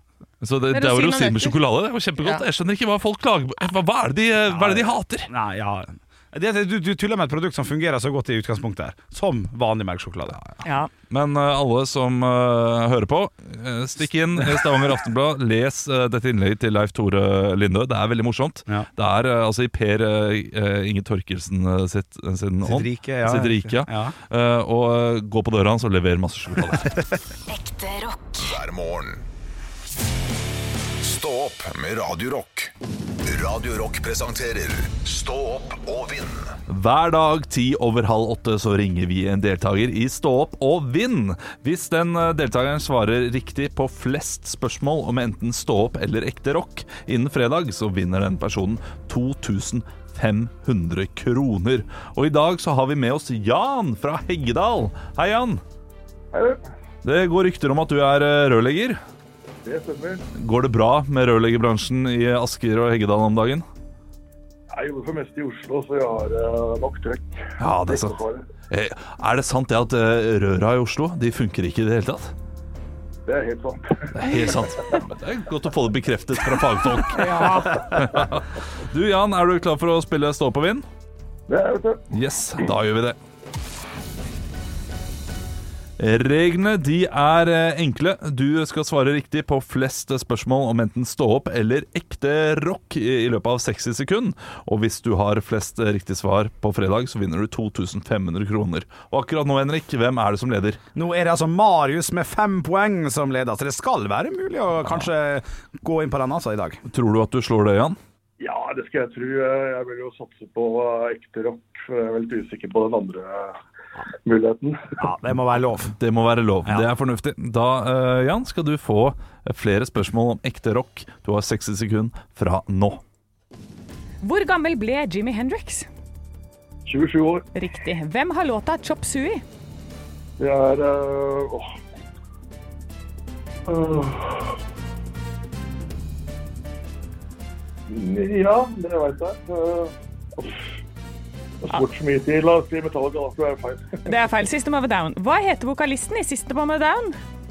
Så det, Det er det, er jo rosin og rosin med nøtter. sjokolade. Det er jo kjempegodt. Ja. Jeg skjønner ikke hva folk klager på. Hva, hva, er det de, eh, hva er det de hater? Nei, ja. Det, det- du, du tuller med et produkt som fungerer så godt i utgangspunktet her. Som vanlig melkesjokolade. ja. Men eh, alle som eh, hører på, eh, stikk inn i Stavanger Aftenblad. Les eh, dette innlegget til Leif Tore Lindø. Det er veldig morsomt. Ja. Det er eh, altså i Per eh, Inge Torkelsen eh, sitt, sin Sitt hånd. rike, ja. Sitt rike, ja. Ja. Eh, og eh, gå på døra hans og lever masse sjokolade. hver morgen. Stå opp med Radio Rock. Radio Rock presenterer Stå opp og vinn. Hver dag ti over halv åtte så ringer vi en deltaker i Stå opp og vinn. Hvis den eh, deltakeren svarer riktig på flest spørsmål om enten stå opp eller ekte rock innen fredag, så vinner den personen 2500 kroner. Og i dag så har vi med oss Jan fra Heggedal. Hei, Jan. Det går rykter om at du er eh, rørlegger. Det stemmer. Går det bra med rørleggerbransjen i Asker og Heggedal om dagen? Jeg jobber for mest i Oslo, så jeg har eh, nok trøkk. Ja, det er sant. Eh, Er det sant det at eh, røra i Oslo de funker ikke i det hele tatt? Det er helt sant. Helt sant. Det er godt å få det bekreftet fra fagfolk. Du Jan, er du klar for å spille Stå på vind? Det er, vet du. Yes, da gjør vi det. Reglene de er eh, enkle. Du skal svare riktig på flest spørsmål om enten stå opp eller ekte rock i i løpet av 60 sekunder. Og hvis du har flest eh, riktig svar på fredag, så vinner du 2500 kroner. Og akkurat nå, Henrik, hvem er det som leder? Nå er det altså Marius med fem poeng som leder, så det skal være mulig å kanskje gå inn på den altså i dag. Tror du at du slår det, Jan? Ja, det skal jeg tro. Jeg vil jo satse på eh, ekte rock, for jeg er veldig usikker på den andre eh, muligheten. Ja, det må være lov. Det må være lov. Det er fornuftig. Da, eh, Jan, skal du få eh, flere spørsmål om ekte rock. Du har 60 sekunder fra nå. Hvor gammel ble Jimmy Hendrix? 27 år. Riktig. Hvem har låta 'Chop Sui'? Det er eh, åh. Åh. Ja, det veit jeg. Eh, uff. Jeg har spurt så mye til. La oss si Metallica, da. for Det er feil. Det er feil. System of a Down. Hva heter vokalisten i System of a Down?